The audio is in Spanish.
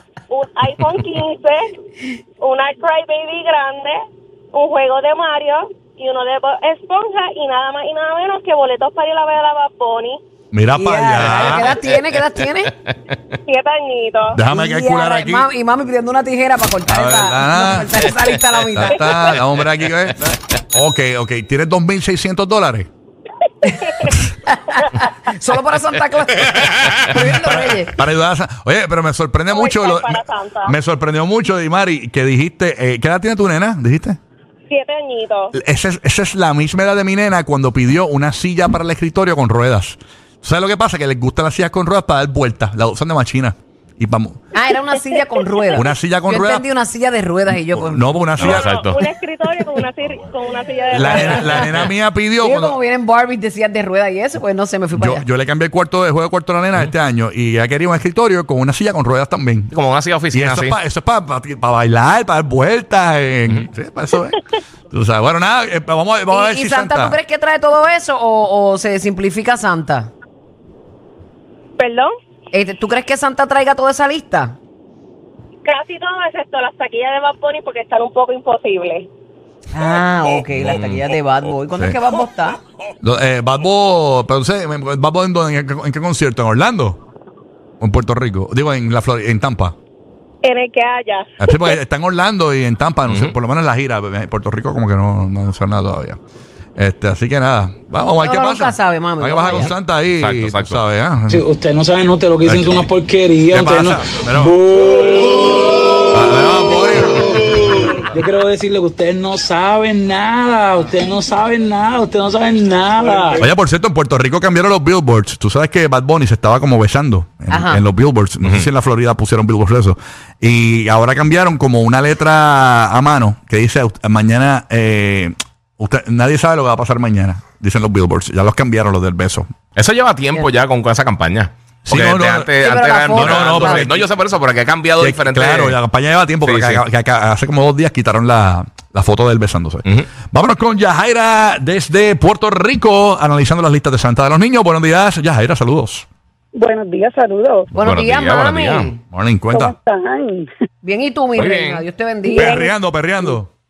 un iPhone 15, una Crybaby grande, un juego de Mario y uno de Bob Esponja y nada más y nada menos que boletos para ir a ver a Bad Bunny. Mira Ya, para ¿Qué allá. edad tiene? ¿Qué edad tiene? Siete añitos. Déjame Y calcular ahora, aquí. mami- y mami pidiendo una tijera para cortar, La esa, verdad. para cortar esa lista a la mitad. Ta, ta, la hombre aquí, ¿eh? Ok, ok. ¿Tienes 2.600 dólares? Solo para Santa Claus. Prohibiendo Reyes. Para ayudar a San- Oye, pero me sorprende Ay, mucho. ay, lo- para me- Santa. me, sorprendió mucho, Dimari, que dijiste. eh, ¿Qué edad tiene tu nena? ¿Dijiste? Siete añitos. Esa es, esa es la misma edad de mi nena cuando pidió una silla para el escritorio con ruedas. ¿Sabes lo que pasa? Que les gustan las sillas con ruedas para dar vueltas. La usan de machina. Y vamos. Ah, era una silla con ruedas. Una silla con yo ruedas. entendí una silla de ruedas y yo pues, No, por una No, silla. exacto. Un escritorio con una, sir- con una silla de la, ruedas. nena, la nena mía pidió. Yo cuando- como vienen Barbies de sillas de ruedas y eso, pues no sé, me fui para yo, allá. yo le cambié el cuarto de juego de cuarto a la nena este año y ella quería un escritorio con una silla con ruedas también. Como una silla Y oficina eso así. es, pa- eso es para bailar, para dar vueltas. en- sí, para eso es. O sea, bueno, nada, eh, vamos, a- vamos a ver ¿Y, y si Santa, tú crees que trae todo eso o, o se simplifica Santa? Perdón, Este, ¿Tú crees que Santa traiga toda esa lista? casi todo excepto las taquillas de Bad Bunny porque están un poco imposibles. Ah, ok, las taquillas de Bad Boy. ¿Cuándo Sí. es que Bad Boy está? Lo- eh, Bad Bunny, pero no sé, Bad Bunny, ¿en, dónde? ¿En qué, en qué concierto? ¿En Orlando? ¿O en Puerto Rico? Digo, en la Flor en Tampa. En el que haya. Ah, sí, porque está en Orlando y en Tampa, no sé, por lo menos en la gira. pero En Puerto Rico como que no, no se nada todavía. Este, así que nada, vamos, a ver No, qué uno pasa. nunca sabe, mami, Hay que vamos bajar con allá. Santa ahí. Exacto, tú exacto. sabes, ah. Si usted no sabe, no, te lo que dicen es una ¿Qué porquería. usted no- pasa? Pero- Ah, no, pobre. Yo quiero decirle que ustedes no saben nada, ustedes no saben nada, ustedes no saben nada. Oye, por cierto, en Puerto Rico cambiaron los billboards. Tú sabes que Bad Bunny se estaba como besando en, Ajá. en los billboards. No sé si en la Florida pusieron billboards de eso. Y ahora cambiaron como una letra a mano que dice mañana, eh, usted- nadie sabe lo que va a pasar mañana. Dicen los billboards. Ya los cambiaron los del beso. Eso lleva tiempo ya ya con esa campaña. Sí, Porque no, antes- no, no. antes- Sí, pero antes la eran- foto, no, no, la no, foto. no, yo sé por eso, porque ha cambiado Que- diferente. Claro, la campaña lleva tiempo, porque Sí, acá- sí. que acá- hace como dos días quitaron la, la foto del besándose. Ujú. Vámonos con Yajaira desde Puerto Rico, analizando las listas de Santa de los niños. Buenos días, Yajaira, saludos. Buenos días, saludos. Buenos, días, buenos mami. días. Morning, ¿Cómo cuenta. están? Bien, ¿y tú, mi Muy reina? bien. Dios te bendiga. Perreando, perreando.